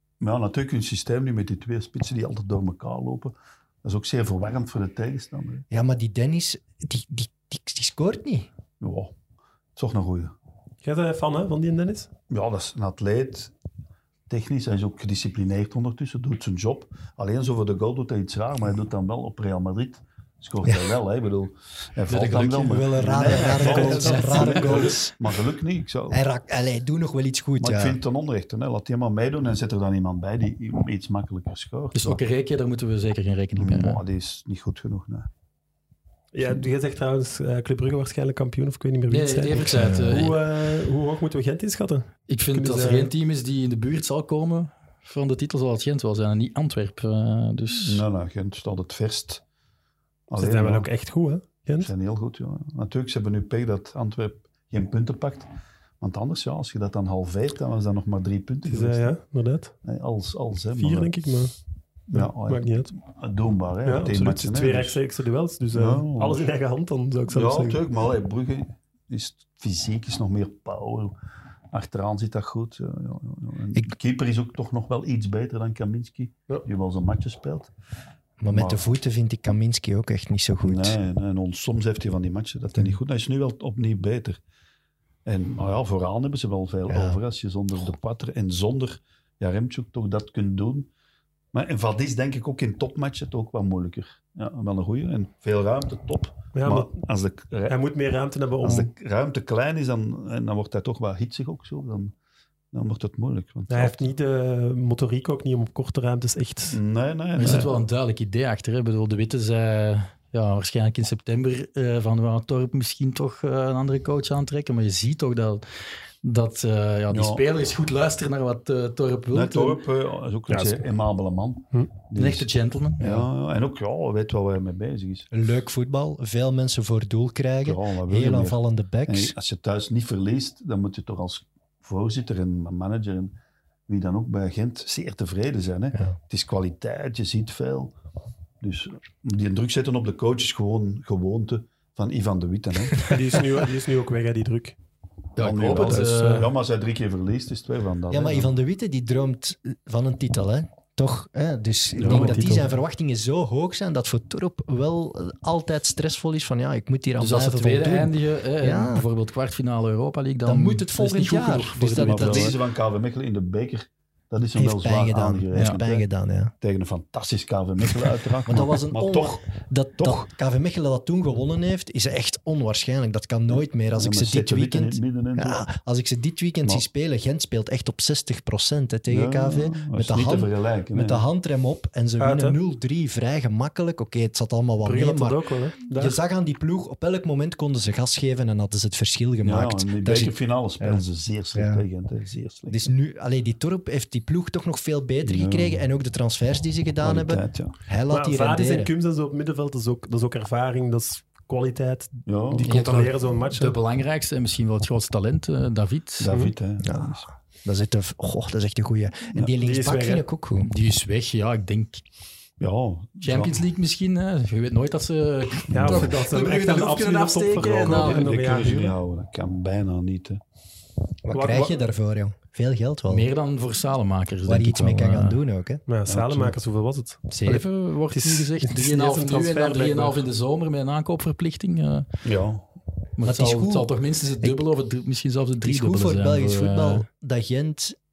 Maar ja, natuurlijk hun systeem nu met die twee spitsen die altijd door elkaar lopen. Dat is ook zeer verwarrend voor de tegenstander. hè. Ja, maar die Dennis, die, die, die, die scoort niet. Ja, het is toch een goeie. Jij bent fan hè, van die Dennis? Ja, dat is een atleet. Technisch, hij is ook gedisciplineerd ondertussen, doet zijn job. Alleen zo voor de goal doet hij iets raar, maar hij doet dan wel op Real Madrid. Scoort hij wel, hè? Ik bedoel, hij valt dan gelukje. wel. Maar, Wel een rare, Nee, hij rare valt. goals. hè. Rare goals. maar geluk niet. Ik zou... Hij raakt, allee, doe nog wel iets goed, Maar ja. ik vind het een onrechte. Hè? Laat die maar meedoen en zet er dan iemand bij die iets makkelijker scoort. Dus ook een reekje, daar moeten we zeker geen rekening mee Maar, houden. maar die is niet goed genoeg. Nee. Ja, jij zegt trouwens eh, Club Brugge waarschijnlijk kampioen, of ik weet niet meer wie Nee, het zijn. eerlijk gezegd, eh, Hoe, eh, hoe hoog moeten we Gent inschatten? ik vind kunnen dat er zeggen- geen team is die in de buurt zal komen van de titel zoals Gent wel zijn en niet Antwerpen. eh, Dus Nee, nee, Gent staat het verst. Ze Alleen, zijn wel ja, ook echt goed, hè? Ze Gent? zijn heel goed, ja. Natuurlijk, ze hebben nu pech dat Antwerpen geen punten pakt. Want anders, ja, als je dat dan halveert, dan was dat nog maar drie punten. Ze geweest. zijn, Dus, eh, ja, inderdaad. Nee, als, als, hè, Vier, maar, denk ik, maar Ja, oh, maakt niet uit. ja, doenbaar, hè. Ja, op absoluut. één match, hè, twee dus- rechtstreekse duels, dus eh, Nou. alles in eigen hand dan, zou ik zelf Ja, zeggen. natuurlijk, maar allee, Brugge is fysiek, is nog meer power. Achteraan zit dat goed. Ja, ja, ja, ja. En Ik- de keeper is ook toch nog wel iets beter dan Kaminski, Ja. die wel zijn matje speelt. Maar met Maar- de voeten vind ik Kaminski ook echt niet zo goed. Nee, nee, en ons, soms heeft hij van die matchen dat hij niet goed Hij is nu wel opnieuw beter. En maar ja, vooraan hebben ze wel veel Ja. over. Als je zonder de patter en zonder Jaremchuk toch dat kunt doen. Maar en Vadis denk ik ook in topmatchen het ook wat moeilijker. Ja, wel een goeie. En veel ruimte, top. Ja, maar maar als de, hij moet meer ruimte hebben om... als de ruimte klein is, dan, en dan wordt hij toch wel hitsig ook zo. Dan, dan wordt het moeilijk. Want Hij heeft niet de motoriek ook niet om op korte ruimtes echt... Nee, nee, nee. er zit wel een duidelijk idee achter. Hè. Ik bedoel, de Witte zei ja, waarschijnlijk in september eh, van we gaan Torp misschien toch eh, een andere coach aantrekken. Maar je ziet toch dat, dat eh, ja, die Ja. speler is goed luisteren naar wat eh, Torp wil. Net Torp eh, is ook een Ja, zeer emabele man. Hm. Die Een is- echte gentleman. ja, ja, en ook, ja, weet wel waar hij mee bezig is. Leuk voetbal, veel mensen voor doel Ja, krijgen, wat wil je heel meer? aanvallende backs. En als je thuis niet verliest, dan moet je toch als voorzitter en manager en wie dan ook bij Gent zeer tevreden zijn. Hè? Ja. Het is kwaliteit, je ziet veel. Dus die druk zetten op de coach is gewoon gewoonte van Ivan de Witten. Hè? Die is, nu, die is nu ook weg, hè, die druk. Ja, ik Dan hoop wel, het. eh. dus, ja, maar als hij drie keer verliest, is het twee van dat. Ja, hè. maar Ivan de Witte die droomt van een titel, hè? Toch? Hè? Dus ik Ja, denk een dat die titel. zijn verwachtingen zo hoog zijn dat voor Torp wel eh, altijd stressvol is van ja, ik moet hier aan Dus als ze blijven tweede voldoen. eindigen, hè, en Ja. bijvoorbeeld kwartfinale Europa League, dan, Dan moet het is niet volgend goed jaar. genoeg voor Dus de dat- Maar titel. dat verliezen van KV Mechelen in de beker, dat is hem wel Heeft zwaar pijn gedaan. aangerekend, Heeft pijn hè. gedaan, ja. Tegen een fantastisch KV Mechelen uiteraard. Maar dat was een maar on- toch, Dat, dat Toch? KV Mechelen dat toen gewonnen heeft, is echt onwaarschijnlijk. Dat kan nooit meer. Als ja, ik maar ze dit zet de Witten in weekend... het midden en zo. Ja, als ik ze dit weekend Maar- zie spelen, Gent speelt echt op 60% hè, tegen Ja, KV. dat is Met de, niet te hand, vergelijken. met de nee. handrem op en ze Uit, hè? winnen 0-3 vrij gemakkelijk. Oké, het zat allemaal wel Brugge mee, had maar dat ook wel, hè. Daar. Je zag aan die ploeg, op elk moment konden ze gas geven en hadden ze het verschil gemaakt. Ja, in de Daar zit- bekerfinale spelen Ja. ze zeer slecht Ja. tegen Gent, hè. Zeer slecht. dus nu, allee, die Torp heeft die ploeg toch nog veel beter Ja. gekregen. En ook de transfers die ze gedaan hebben. Kwaliteit, ja. Hij laat Maar die Vadis en renderen. Kums en zo op het middenveld, dat is ook, dat is ook ervaring, dat is kwaliteit. Ja, Die Je hebt controleren zo'n match. De belangrijkste en misschien wel het grootste talent, eh, David. David, hè. Ja. Dat, is echt een, goh, dat is echt een goeie. En Ja, die is linksbak weg, hè? vind ik ook goed. Die is weg, ja, ik denk Ja. Champions Ja. League misschien. Hè. Je weet nooit dat ze... Ja, Toch, of dat ze Brugge hem echt de aan de loef kunnen absolute top afsteken en verkopen. dan- Ja, Dat nog een kunnen jaar ze niet duren. houden. Dat kan bijna niet, hè. Wat Wa- krijg wa- je daarvoor, jong? Veel geld wel. Meer dan voor salenmakers. waar denk je ik iets mee wel, kan eh. gaan doen ook, hè? Maar ja, salenmakers, hoeveel was het? Zeven. Even wordt Het het is- nu het is niet echt een gezegd. 3,5 nu en transfer, dan 3,5 in blijkbaar. de zomer met een aankoopverplichting. eh. Ja, maar het is zal, goed. het zal toch minstens het dubbele of het, drie- misschien zelfs het Het is driedubbele goed voor het zijn. Belgisch eh, voetbal dat Gent